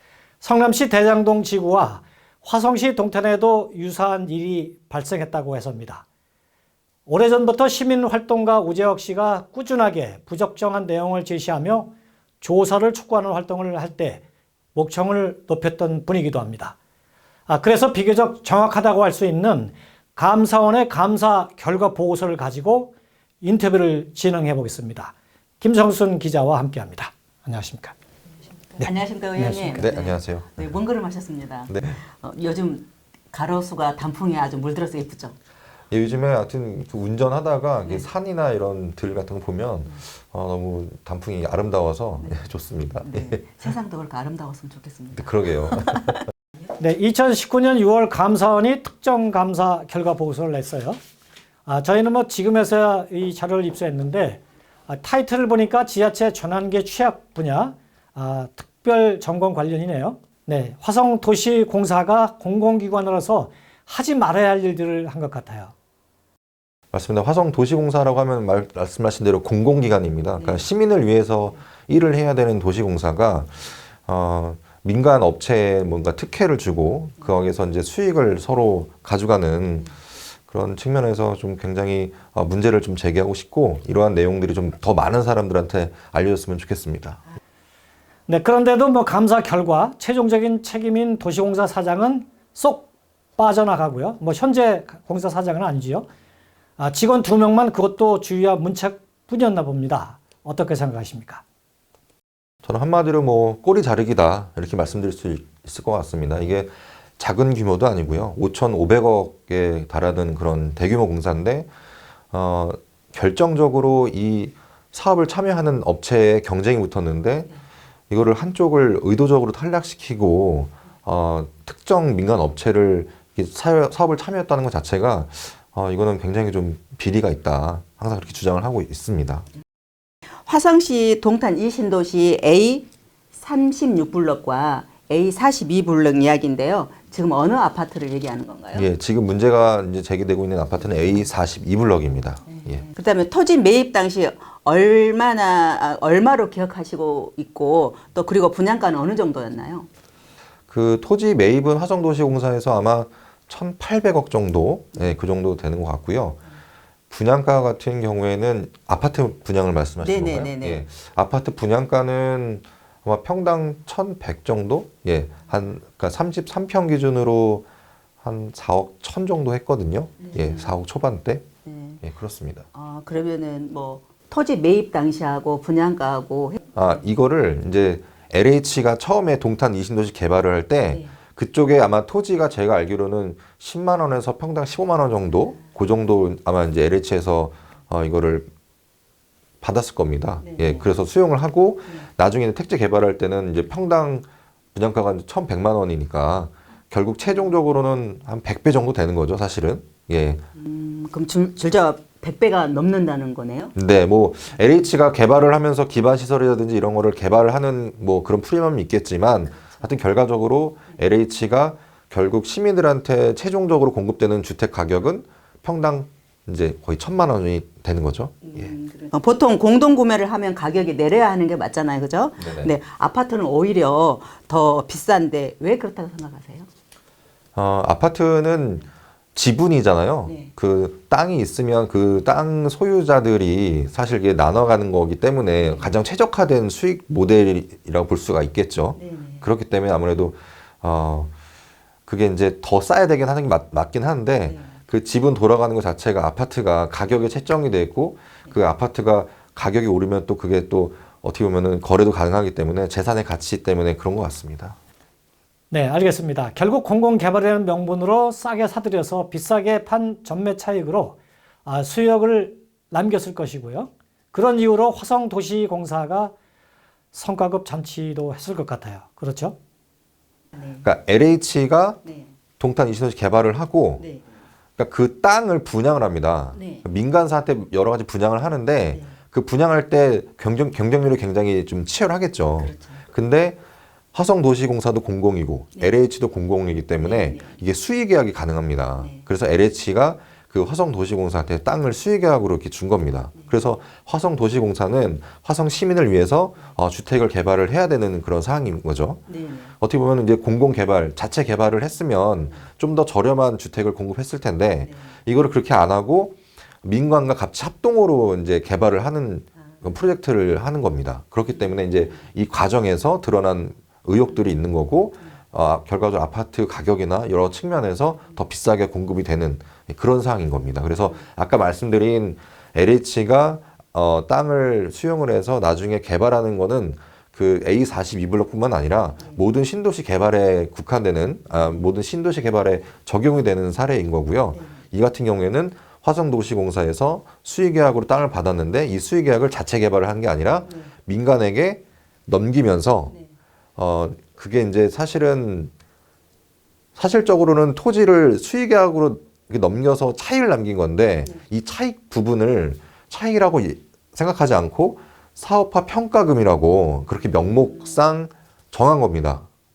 성남시 대장동 지구와 화성시 동탄에도 유사한 일이 발생했다고 해서입니다. 오래전부터 시민활동가 우재혁 씨가 꾸준하게 부적정한 내용을 제시하며 조사를 촉구하는 활동을 할 때 목청을 높였던 분이기도 합니다. 아, 그래서 비교적 정확하다고 할 수 있는 감사원의 감사 결과 보고서를 가지고 인터뷰를 진행해 보겠습니다. 김성순 기자와 함께 합니다. 안녕하십니까. 안녕하십니까 의원님. 네, 안녕하세요. 네, 먼 걸음 하셨습니다. 네. 어, 요즘 가로수가 단풍이 아주 물들어서 예쁘죠. 예, 요즘에 하여튼 그 운전하다가 이게 산이나 이런 들 같은 거 보면 어, 너무 단풍이 아름다워서 예, 좋습니다. 네. 예. 세상도 그렇게 아름다웠으면 좋겠습니다. 네, 그러게요. 네, 2019년 6월 감사원이 특정 감사 결과 보고서를 냈어요. 아, 저희는 뭐 지금에서야 이 자료를 입수했는데 아, 타이틀을 보니까 지하철 전환계 취약 분야 아, 특별 점검 관련이네요. 네, 화성도시공사가 공공기관으로서 하지 말아야 할 일들을 한 것 같아요. 맞습니다. 화성 도시공사라고 하면 말, 말씀하신 대로 공공기관입니다. 그러니까 시민을 위해서 일을 해야 되는 도시공사가 어, 민간 업체에 뭔가 특혜를 주고 거기에서 이제 수익을 서로 가져가는 그런 측면에서 좀 굉장히 어, 문제를 좀 제기하고 싶고 이러한 내용들이 좀 더 많은 사람들한테 알려졌으면 좋겠습니다. 네, 그런데도 뭐 감사 결과 최종적인 책임인 도시공사 사장은 쏙 빠져나가고요. 뭐 현재 공사 사장은 아니지요. 아, 직원 두 명만 그것도 주의와 문책뿐이었나 봅니다. 어떻게 생각하십니까? 저는 한마디로 뭐 꼬리 자르기다 이렇게 말씀드릴 수 있- 있을 것 같습니다. 이게 작은 규모도 아니고요. 5,500억에 달하는 그런 대규모 공사인데 어, 결정적으로 이 사업을 참여하는 업체의 경쟁이 붙었는데 이거를 한쪽을 의도적으로 탈락시키고 어, 특정 민간 업체를 사업을 참여했다는 것 자체가 어, 이거는 굉장히 좀 비리가 있다. 항상 그렇게 주장을 하고 있습니다. 화성시 동탄 이신도시 A 36블럭과 A 42블럭 이야기인데요. 지금 어느 아파트를 얘기하는 건가요? 예, 지금 문제가 이제 제기되고 있는 아파트는 A42블럭입니다. 예. 그다음에 토지 매입 당시 얼마나 아, 얼마로 기억하시고 있고 또 그리고 분양가는 어느 정도였나요? 그 토지 매입은 화성도시공사에서 아마 1,800억 정도, 예, 그 정도 되는 것 같고요. 분양가 같은 경우에는 아파트 분양을 말씀하시는 건가요? 네네네네. 예. 아파트 분양가는 아마 평당 1,100 정도? 예. 한 그러니까 33평 기준으로 한 4억 1천 정도 했거든요. 예, 4억 초반대. 네. 예, 그렇습니다. 아 그러면은 뭐 토지 매입 당시하고 분양가하고 해- 아, 이거를 이제 LH가 처음에 동탄 이신도시 개발을 할 때 네. 그쪽에 아마 토지가 제가 알기로는 10만 원에서 평당 15만 원 정도 그 정도 아마 이제 LH에서 어, 이거를 받았을 겁니다. 네. 예, 그래서 수용을 하고 나중에는 택지 개발할 때는 이제 평당 분양가가 1,100만 원이니까 결국 최종적으로는 한 100배 정도 되는 거죠, 사실은. 예. 음, 그럼 줄, 줄자 100배가 넘는다는 거네요. 네, 뭐 LH가 개발을 하면서 기반 시설이라든지 이런 거를 개발을 하는 뭐 그런 프리미엄이 있겠지만 하여튼 결과적으로 LH가 결국 시민들한테 최종적으로 공급되는 주택 가격은 평당 이제 거의 천만 원이 되는 거죠. 예. 어, 보통 공동 구매를 하면 가격이 내려야 하는 게 맞잖아요, 그죠? 네네. 근데 아파트는 오히려 더 비싼데 왜 그렇다고 생각하세요? 어, 아파트는 지분이잖아요. 네. 그 땅이 있으면 그 땅 소유자들이 사실 이게 나눠가는 거기 때문에 가장 최적화된 수익 모델이라고 볼 수가 있겠죠. 네네. 그렇기 때문에 아무래도 어 그게 이제 더 싸야 되긴 하는 게 맞, 맞긴 한데 네. 그 지분 돌아가는 것 자체가 아파트가 가격에 책정이 돼 있고 그 아파트가 가격이 오르면 또 그게 또 어떻게 보면은 거래도 가능하기 때문에 재산의 가치 때문에 그런 것 같습니다. 네, 알겠습니다. 결국 공공개발이라는 명분으로 싸게 사들여서 비싸게 판 전매 차익으로 아, 수익을 남겼을 것이고요. 그런 이유로 화성도시공사가 성과급 잔치도 했을 것 같아요. 그렇죠? 그러니까 LH가 네. 동탄 이신도시 개발을 하고 네. 그러니까 그 땅을 분양을 합니다. 네. 민간사한테 여러 가지 분양을 하는데 네. 그 분양할 때 경쟁 경쟁률이 굉장히 좀 치열하겠죠. 그렇죠. 근데 화성도시공사도 공공이고 네. LH도 공공이기 때문에 네, 네. 이게 수의 계약이 가능합니다. 네. 그래서 LH가 그그 화성도시공사한테 땅을 수의계약으로 이렇게 준 겁니다. 그래서 화성도시공사는 화성 시민을 위해서 어, 주택을 개발을 해야 되는 그런 상황인 거죠. 네. 어떻게 보면 이제 공공 개발, 자체 개발을 했으면 좀 더 저렴한 주택을 공급했을 텐데 이거를 그렇게 안 하고 민간과 같이 합동으로 이제 개발을 하는 그런 프로젝트를 하는 겁니다. 그렇기 때문에 이제 이 과정에서 드러난 의혹들이 있는 거고 아, 결과적으로 아파트 가격이나 여러 측면에서 더 비싸게 공급이 되는 그런 상황인 겁니다. 그래서 아까 말씀드린 LH가 어, 땅을 수용을 해서 나중에 개발하는 거는 그 A42 블록뿐만 아니라 모든 신도시 개발에 국한되는 아, 모든 신도시 개발에 적용이 되는 사례인 거고요. 이 같은 경우에는 화성도시공사에서 수의계약으로 땅을 받았는데 이 수의계약을 자체 개발을 한 게 아니라 민간에게 넘기면서 어 그게 이제 사실은 사실적으로는 토지를 수의계약으로 이렇게 넘겨서 차익을 남긴 건데 이 차익 부분을 차익이라고 이- 생각하지 않고 사업화 평가금이라고 그렇게 명목상 정한 겁니다.